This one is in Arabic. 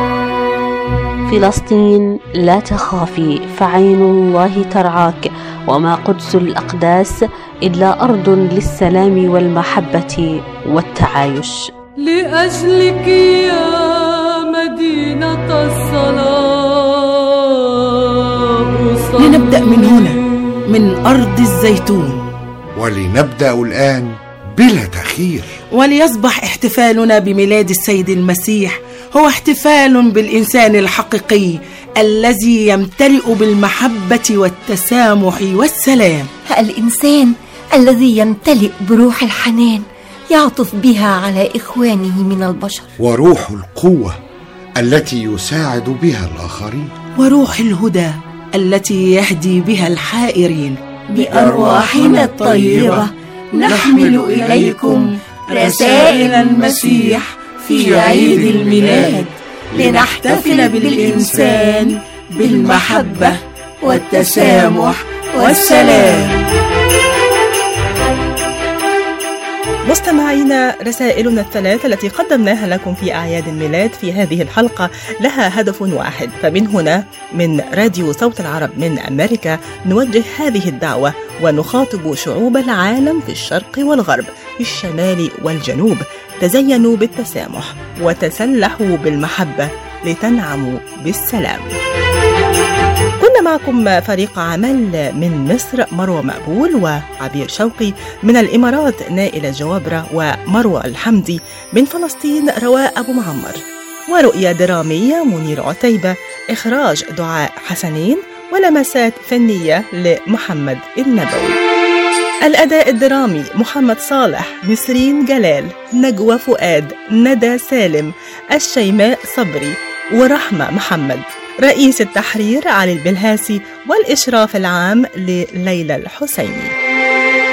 فلسطين لا تخافي فعين الله ترعاك. وما قدس الأقداس إلا أرض للسلام والمحبة والتعايش. لأجلك يا مدينة الصلاه لنبدأ من هنا من أرض الزيتون. ولنبدأ الآن بلا تأخير. وليصبح احتفالنا بميلاد السيد المسيح هو احتفال بالإنسان الحقيقي الذي يمتلئ بالمحبة والتسامح والسلام. الإنسان الذي يمتلئ بروح الحنان يعطف بها على إخوانه من البشر. وروح القوة التي يساعد بها الآخرين. وروح الهدى التي يهدي بها الحائرين. بأرواحنا الطيبة نحمل إليكم رسائل المسيح. في عيد الميلاد لنحتفل بالإنسان بالمحبة والتسامح والسلام. مستمعينا رسائلنا الثلاث التي قدمناها لكم في أعياد الميلاد في هذه الحلقة لها هدف واحد. فمن هنا من راديو صوت العرب من أمريكا نوجه هذه الدعوة ونخاطب شعوب العالم في الشرق والغرب في الشمال والجنوب تزينوا بالتسامح وتسلحوا بالمحبة لتنعموا بالسلام. كنا معكم فريق عمل من مصر مروى مقبول وعبير شوقي من الإمارات نائلة جوابرة ومروى الحمدي من فلسطين رواء أبو معمر. ورؤية درامية منير عتيبة. إخراج دعاء حسنين ولمسات فنية لمحمد النبوي. الأداء الدرامي محمد صالح نسرين جلال نجوى فؤاد ندى سالم الشيماء صبري ورحمة محمد. رئيس التحرير علي البلهاسي والإشراف العام لليلى الحسيني.